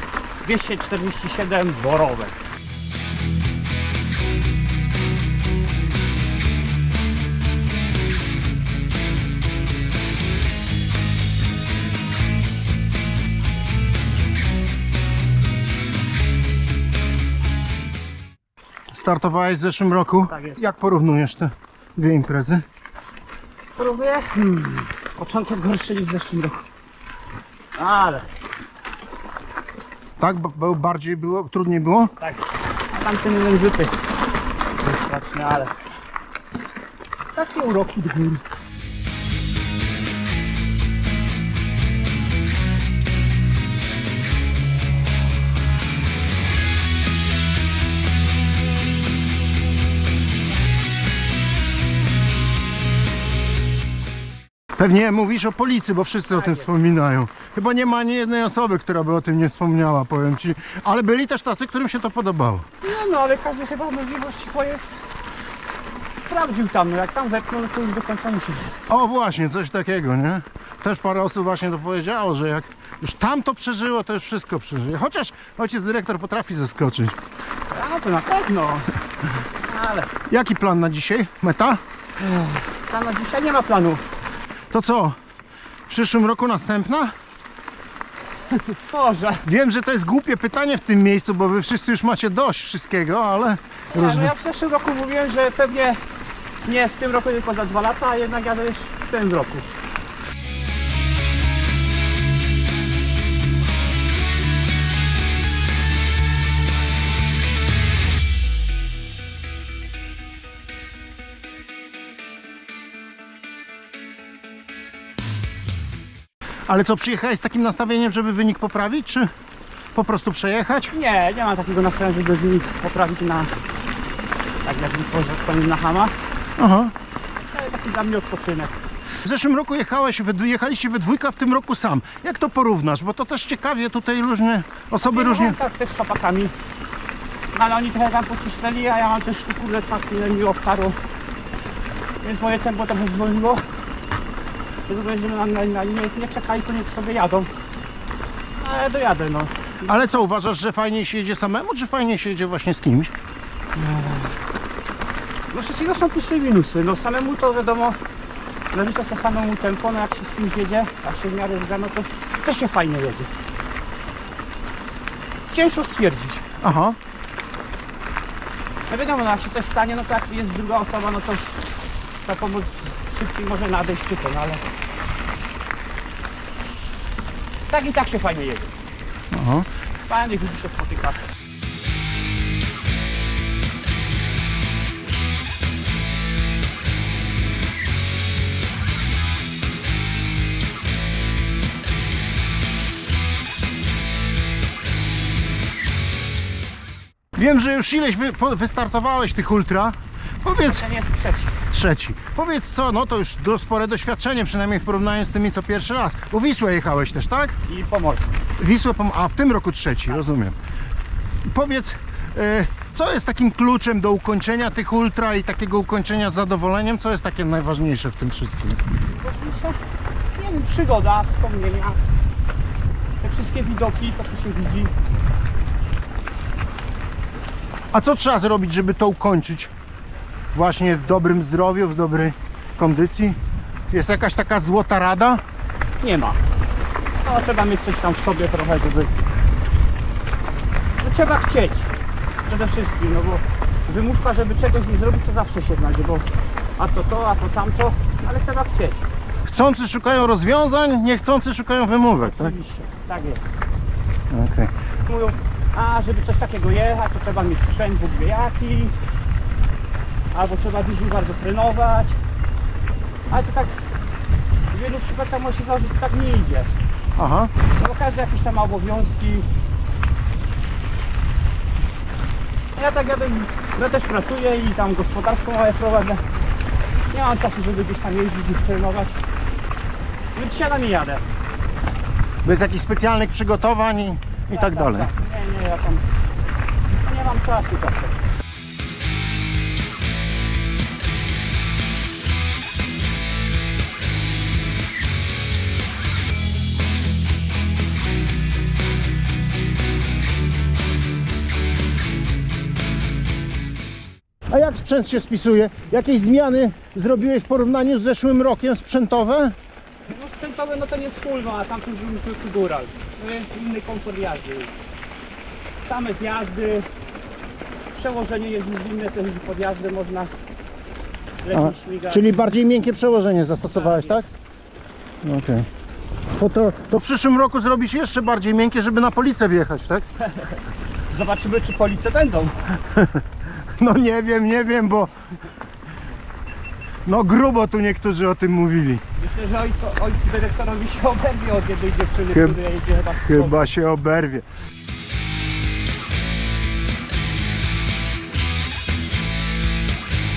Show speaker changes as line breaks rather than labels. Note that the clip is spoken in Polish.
247 Borowe.
Startowałeś w zeszłym roku.
Tak jest.
Jak porównujesz te dwie imprezy?
Porównuję? Hmm. Początek gorszy niż w zeszłym roku. Ale,
Tak? B- bardziej było, trudniej było?
tak. A tamten jeden. Był straszny, ale... Takie uroki do góry.
Pewnie mówisz o policji, bo wszyscy o
Tak
tym wspominają. Chyba nie ma ani jednej osoby, która by o tym nie wspomniała, powiem ci. Ale byli też tacy, którym się to podobało.
Nie no, ale każdy chyba możliwości swoje s- sprawdził tam. No jak tam wepnął, no to już do końca musi.
O właśnie, coś takiego, nie? Też parę osób właśnie to powiedziało, że jak już tam to przeżyło, to już wszystko przeżyje. Chociaż ojciec dyrektor potrafi zaskoczyć.
A to na pewno. Ale
Jaki plan na dzisiaj? Meta?
tam na dzisiaj nie ma planu.
To co? W przyszłym roku następna?
Może.
Wiem, że to jest głupie pytanie w tym miejscu, bo wy wszyscy już macie dość wszystkiego, ale
Nie, no ja w zeszłym roku mówiłem, że pewnie nie w tym roku, tylko za dwa lata, a jednak jadę już w tym roku.
Ale co, przyjechałeś z takim nastawieniem, żeby wynik poprawić, czy po prostu przejechać?
Nie, nie mam takiego nastawienia, żeby nich poprawić na tak jak powiem na hama.
Aha.
Ale taki dla mnie odpoczynek.
W zeszłym roku jechałeś, wy- jechaliście we dwójka, w tym roku sam. Jak to porównasz? Bo to też ciekawie, tutaj różne osoby różnie...
Tak, też z chłopakami. No, ale oni trochę tam pocisnęli, a ja mam też kurde tak ile mi obszaru. Więc moje tempo trochę zwolniło. Będziemy na, na, na nie, nie czekali, to niech sobie jadą. Ale dojadę no.
Ale co, uważasz, że fajniej się jedzie samemu, czy fajniej się jedzie właśnie z kimś?
No wszystkiego są plusy i minusy. No samemu to wiadomo, nalicza sobie samemu tempo, no jak się z kimś jedzie, a się w miarę zgra, no to też się fajnie jedzie. Ciężko stwierdzić.
Aha.
No wiadomo, no jak się coś stanie, no to jak jest druga osoba, no to ta pomoc szybciej może nadejść czy to, no ale... Tak i tak się fajnie jedzie.
Aha.
Fajnie ludzi się spotyka.
Wiem, że już ileś wy, po, wystartowałeś tych ultra. Powiedz,
Ten jest trzeci.
Trzeci. Powiedz co, no to już do, spore doświadczenie, przynajmniej w porównaniu z tymi, co pierwszy raz. Bo Wisłę jechałeś też, tak?
I pomoc.
Wisłę, pom- a w tym roku trzeci, rozumiem. Powiedz, e, co jest takim kluczem do ukończenia tych ultra i takiego ukończenia z zadowoleniem? Co jest takie najważniejsze w tym wszystkim?
Oczywiście, nie wiem, przygoda, wspomnienia. Te wszystkie widoki, to co się widzi.
A co trzeba zrobić, żeby to ukończyć? Właśnie w dobrym zdrowiu, w dobrej kondycji? Jest jakaś taka złota rada?
Nie ma. No trzeba mieć coś tam w sobie trochę, żeby... No, trzeba chcieć. Przede wszystkim, no bo wymówka, żeby czegoś nie zrobić, to zawsze się znajdzie, bo a to to, a to tamto, ale trzeba chcieć.
Chcący szukają rozwiązań, niechcący szukają wymówek, tak?
Oczywiście, tak jest.
Okej.
Mówią, a żeby coś takiego jechać, to trzeba mieć sprzęt Bóg wie jaki, albo trzeba dużo bardzo trenować. Ale to tak w wielu przypadkach może się okazać, że tak nie idzie.
Aha.
No bo każdy jakieś tam ma obowiązki. Ja tak jadę, ja też pracuję i tam gospodarstwo małe prowadzę. Nie mam czasu, żeby gdzieś tam jeździć i trenować. Więc siadam i jadę.
Bez jakichś specjalnych przygotowań i, i tak dalej.
Nie, nie, ja tam nie mam czasu czasem.
Jak sprzęt się spisuje? Jakieś zmiany zrobiłeś w porównaniu z zeszłym rokiem sprzętowe?
No sprzętowe no to nie jest full, no, a tamten był zwykły góral. To jest inny komfort jazdy. Same zjazdy, przełożenie jest już inne, też już pod jazdę można lepiej śmigać.
czyli bardziej miękkie przełożenie zastosowałeś, tak? Okej. To, to, to w przyszłym roku zrobisz jeszcze bardziej miękkie, żeby na policę wjechać, tak?
Zobaczymy czy police będą.
No nie wiem, nie wiem, bo no grubo tu niektórzy o tym mówili.
Myślę, że ojcu, ojcu dyrektorowi się oberwie od jednej dziewczyny,
Chyb-
która jedzie chyba z
Chyba się oberwie.